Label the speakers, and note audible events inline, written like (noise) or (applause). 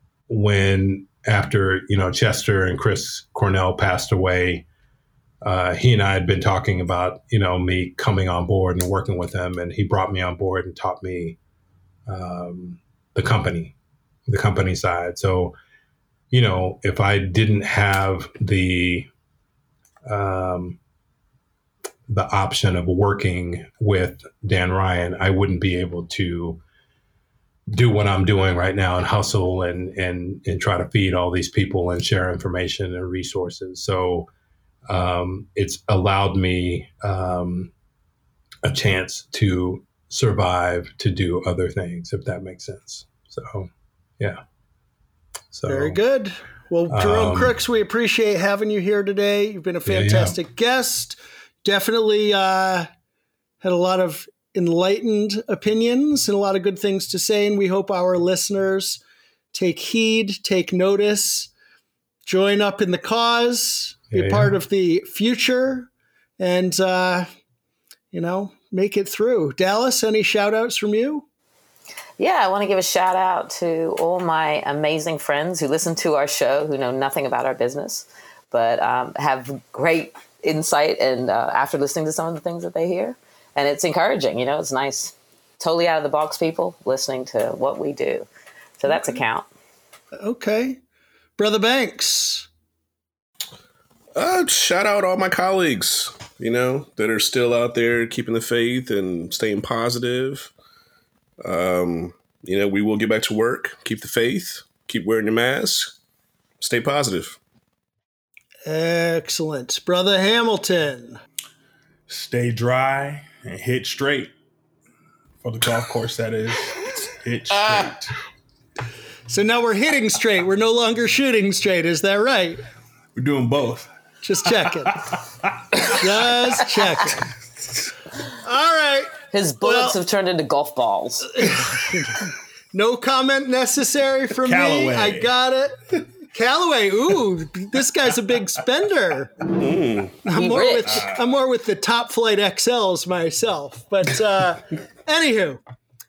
Speaker 1: when after you know Chester and Chris Cornell passed away, uh, he and I had been talking about you know me coming on board and working with him, and he brought me on board and taught me um, the company, the company side. So you know if I didn't have the um, the option of working with Dan Ryan, I wouldn't be able to do what I'm doing right now and hustle and and and try to feed all these people and share information and resources. So um, it's allowed me um, a chance to survive to do other things, if that makes sense. So, yeah. So
Speaker 2: Very good. Well, Jerome
Speaker 1: Um,
Speaker 2: Crooks, we appreciate having you here today. You've been a
Speaker 1: yeah.
Speaker 2: fantastic guest. Definitely uh, had a lot of enlightened opinions and a lot of good things to say. And we hope our listeners take heed, take notice, join up in the cause, be
Speaker 1: Yeah,
Speaker 2: part of the future, and, uh, you know, make it through. Dallas, any shout outs from you?
Speaker 3: Yeah, I want to give a shout out to all my amazing friends who listen to our show, who know nothing about our business, but um, have great insight and uh, after listening to some of the things that they hear. And it's encouraging, you know, it's nice. Totally out of the box people listening to what we do. So that's a count.
Speaker 2: Okay. Brother Banks.
Speaker 4: Uh, shout out all my colleagues, you know, that are still out there keeping the faith and staying positive. Um, you know, we will get back to work, keep the faith, keep wearing your mask, stay positive.
Speaker 2: Excellent. Brother Hamilton.
Speaker 5: Stay dry and hit straight for the golf course. That is hit straight.
Speaker 2: So now we're hitting straight. We're no longer shooting straight. Is that right?
Speaker 5: We're doing both.
Speaker 2: Just checking. (laughs) Just checking. All right.
Speaker 3: His bullets
Speaker 2: Well-
Speaker 3: have turned into golf balls. (laughs)
Speaker 2: No comment necessary from me. I got it. Callaway, ooh, this guy's a big spender. I'm more
Speaker 3: rich.
Speaker 2: with I'm more with the Top Flite XLs myself. But uh (laughs) anywho,